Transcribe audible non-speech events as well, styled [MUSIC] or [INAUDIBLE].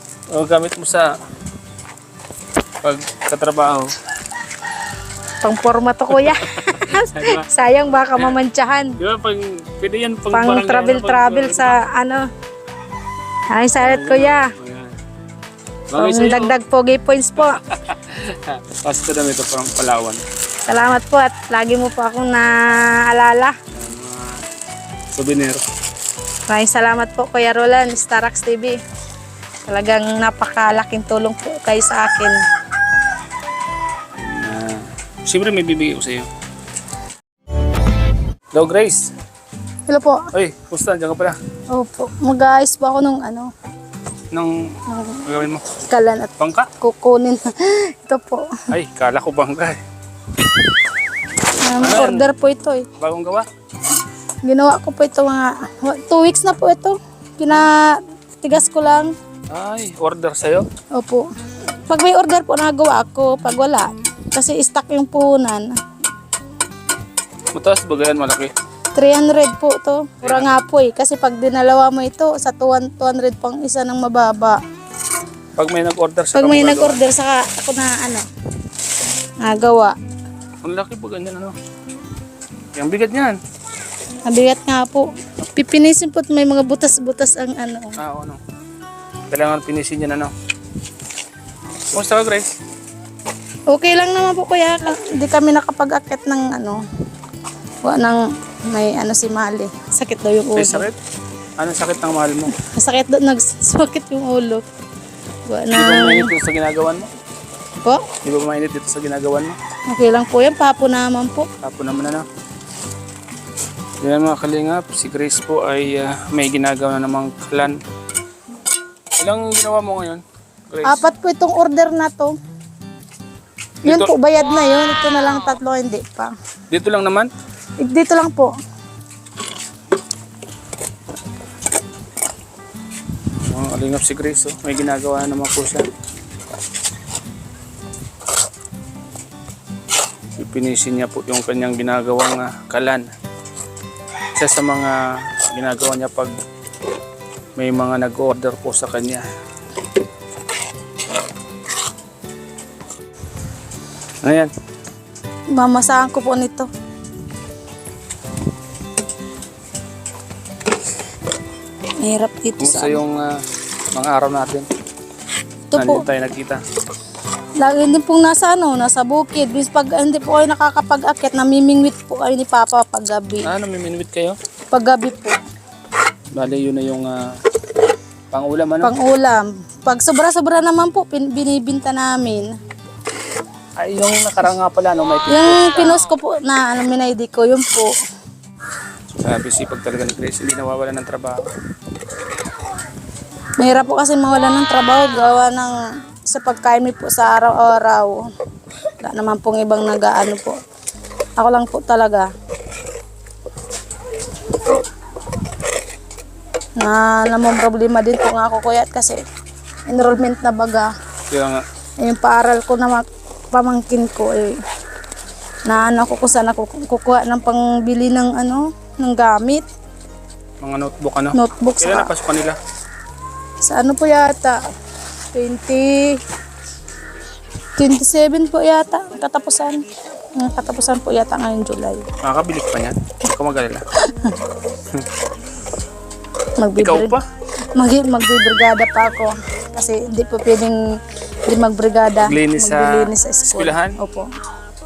O, gamit mo sa pagkatrabaho. Pang forma to kuya. [LAUGHS] Sayang baka mamantsahan. Di ba, pag, pwede yan pang, Pang barangay, travel-travel pag- sa ano. Ay, salat kuya. Ayan. Pang Bagay sa'yo. dagdag pogi points po. Tapos ito dami ito parang Palawan. Salamat po at lagi mo po akong naalala. Mga souvenir. Maraming salamat po Kuya Roland, Starax TV. Talagang napakalaking tulong po kayo sa akin. Ah, Siyempre may bibigay ko sa iyo. Hello Grace. Hello po. Oy, kumusta? Diyan ka pala. Opo. Mag-aayos po ako nung ano, Nang ng gagawin mo? kalan at Bangka? kukunin. [LAUGHS] Ito po. Ay, kala ko bangka eh. Um, order po ito eh. Bagong gawa? Ginawa ko po ito mga wa- two weeks na po ito. Pinatigas ko lang. Ay, order sa'yo? Opo. Pag may order po nagawa ako, pag wala. Kasi stock yung puhunan. Mataas ba ganyan malaki? 300 po to. Mura nga po eh. Kasi pag dinalawa mo ito, sa 200 200 pang isa ng mababa. Pag may nag-order sa Pag may nag-order, saka ako na ano, nagawa. Ang laki po ganyan ano? Yung bigat niyan. Mabigat nga po. Pipinisin po at may mga butas-butas ang ano. Ah, ano. Kailangan pinisin yan ano. Kumusta ka Grace? Okay lang naman po kuya. Hindi kami nakapag-akit ng ano. Wa nang may ano si Mali. Sakit daw yung ulo. May sakit? Anong sakit ng mahal mo? Sakit daw, nagsakit yung ulo. Wa Di ba na. mainit dito sa ginagawan mo? Po? Di ba mainit dito sa ginagawan mo? Okay lang po yan. Papo naman po. Tapo naman na na. Yan mga kalingap, si Grace po ay ah, may ginagawa na namang clan. Ilang ginawa mo ngayon, Grace? Apat po itong order na to. Yun Dito- po, bayad na yun. Ito na lang tatlo, hindi pa. Dito lang naman? Dito lang po. Mga kalingap si Grace, oh. may ginagawa na naman po siya. Pipinisin niya po yung kanyang ginagawang ah, kalan. Isa sa mga ginagawa niya pag may mga nag-order po sa kanya. Ayan. Mamasahan ko po nito. Mahirap dito Kumusta sa... yung ah, mga araw natin? Ito po, Nandito tayo nagkita. Lagi din pong nasa ano, nasa bukid. Bis pag hindi po kayo nakakapag-akit, namimingwit po kayo ni Papa pag gabi. Ah, namiminwit kayo? Pag gabi po, Bale, yun na yung ah, pang-ulam ano? pang ulam. Pag sobra-sobra naman po, pin- binibinta namin. Ay, yung nakarang nga pala, no, may Yung pinos ko po na ano, minaydi ko, yun po. Sabi sipag talaga ni Grace, hindi nawawala ng trabaho. Mahirap po kasi mawala ng trabaho, gawa ng sa pagkain po sa araw-araw. Wala naman pong ibang nagaano po. Ako lang po talaga. Na namang problema din po nga ako kuya kasi enrollment na baga. Kaya nga, Eh, Yung paaral ko na ma- pamangkin ko eh. Na ano ko kung saan ako kukuha ng pangbili ng ano, ng gamit. mga notebook ano? Notebook Kailan sa, napasok kanila? sa ano po yata? 20... 27 po yata, katapusan. Ang katapusan po yata ngayong July. Makakabili ka pa niyan? Huwag ka mag-alala. [LAUGHS] Ikaw pa? Mag magbibrigada pa ako. Kasi hindi po pwedeng hindi magbrigada. Maglinis sa sa school. eskwelahan? Opo.